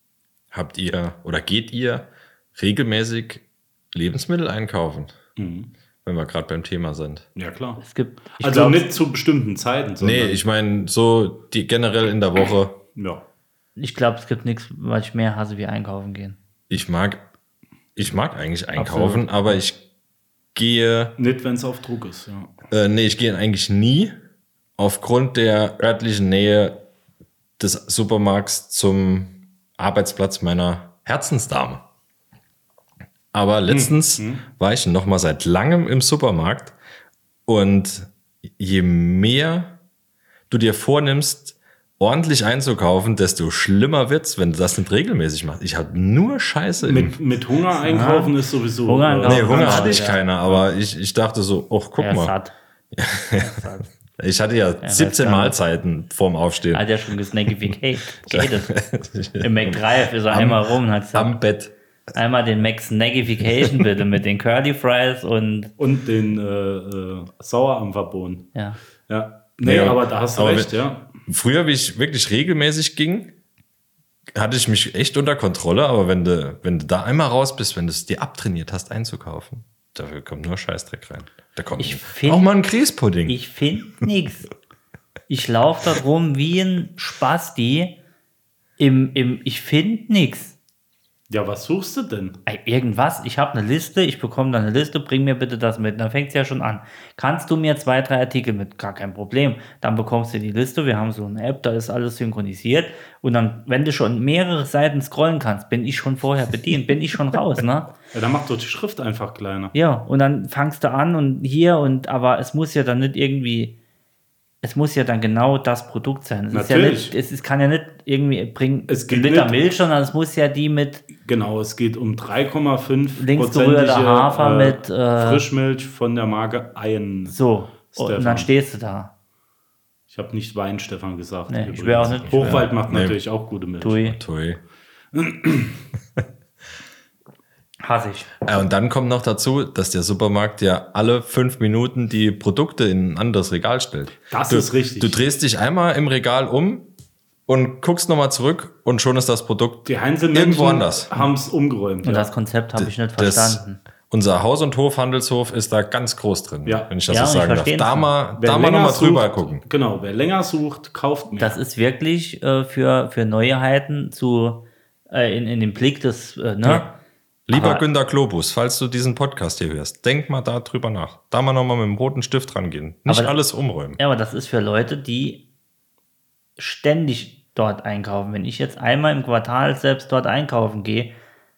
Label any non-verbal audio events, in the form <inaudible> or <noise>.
Habt ihr oder geht ihr regelmäßig Lebensmittel einkaufen? Mhm. Wenn wir gerade beim Thema sind. Ja, klar. Es gibt, ich also glaub, nicht zu bestimmten Zeiten, sondern Nee, ich meine, so die generell in der Woche. ja. ich glaub, es gibt nichts, was ich mehr hasse, wie einkaufen gehen. Ich mag, ich mag eigentlich einkaufen, aber ich gehe, Nicht, wenn es auf Druck ist, ja. äh, nee, ich gehe eigentlich nie aufgrund der örtlichen Nähe des Supermarkts zum Arbeitsplatz meiner Herzensdame. Aber letztens war ich noch mal seit langem im Supermarkt und je mehr du dir vornimmst, ordentlich einzukaufen, desto schlimmer wird's, wenn du das nicht regelmäßig machst. Ich habe nur Scheiße im Mit, mit Hunger einkaufen ist sowieso. äh, Hunger einkaufen. Nee, Auch Hunger ganz hatte ich schwer. keiner, aber ich, ich dachte so, ach, guck Er ist mal. satt. Ich hatte ja weiß 17 gar nicht. Mahlzeiten vorm Aufstehen. Hat er schon <laughs> gesnackificated. Im McDrive ist er einmal rum und hat gesagt, Am Bett. einmal den Mac <laughs> Snackification bitte mit den Curly Fries und Und den äh, äh, Sauerampferbohnen. ja. Ja. Nee, Nee, aber da hast du aber recht, wenn- ja. Früher, wie ich wirklich regelmäßig ging, hatte ich mich echt unter Kontrolle, aber wenn du, wenn du da einmal raus bist, wenn du es dir abtrainiert hast, einzukaufen, dafür kommt nur Scheißdreck rein. Da kommt Ich find- auch mal ein Grießpudding. Ich finde nichts. Ich laufe da rum wie ein Spasti. Im, im, ich finde nichts. Ja, was suchst du denn? Irgendwas, ich habe eine Liste, ich bekomme da eine Liste, bring mir bitte das mit. Dann fängt es ja schon an. Kannst du mir zwei, drei Artikel mit? Gar kein Problem. Dann bekommst du die Liste, wir haben so eine App, da ist alles synchronisiert. Und dann, wenn du schon mehrere Seiten scrollen kannst, bin ich schon vorher bedient, bin ich schon raus, ne? Ja, dann mach doch die Schrift einfach kleiner. Ja, und dann fangst du an und hier und aber es muss ja dann nicht irgendwie, es muss ja dann genau das Produkt sein. Es, ist ja Natürlich. nicht, es ist, kann ja nicht irgendwie bringen Es geht Liter nicht. Milch, sondern es muss ja die mit Genau, es geht um 3,5 Links prozentige, gerührter Hafer äh, mit, äh, Frischmilch von der Marke Ein. so. Stefan. Und dann stehst du da. Ich habe nicht Wein, Stefan, gesagt. Nee, ich übrigens. wär auch nicht- Hochwald macht Nee. natürlich auch gute Milch. Tui, Toi. hasse ich. Äh, Und dann kommt noch dazu, dass der Supermarkt ja alle fünf Minuten die Produkte in ein anderes Regal stellt. Das du, ist richtig. Du drehst dich einmal im Regal um und guckst nochmal zurück und schon ist das Produkt Die Heinzelmännchen irgendwo anders. haben es umgeräumt. Und ja. das Konzept habe ich nicht Das- verstanden. unser Haus- und Hof-Handelshof ist da ganz groß drin, Ja. wenn ich das Ja, so und ich sagen darf. versteh's Da nicht. mal, Wer da mal länger nochmal drüber sucht- gucken. Genau, wer länger sucht, kauft mehr. Das ist wirklich äh, für, für Neuheiten zu äh, in, in den Blick des, äh, ne? Ja. Lieber Aber- Günter Globus, falls du diesen Podcast hier hörst, denk mal da drüber nach. Da mal nochmal mit dem roten Stift rangehen. Nicht Aber- alles umräumen. Ja, aber das ist für Leute, die ständig dort einkaufen. Wenn ich jetzt einmal im Quartal selbst dort einkaufen gehe,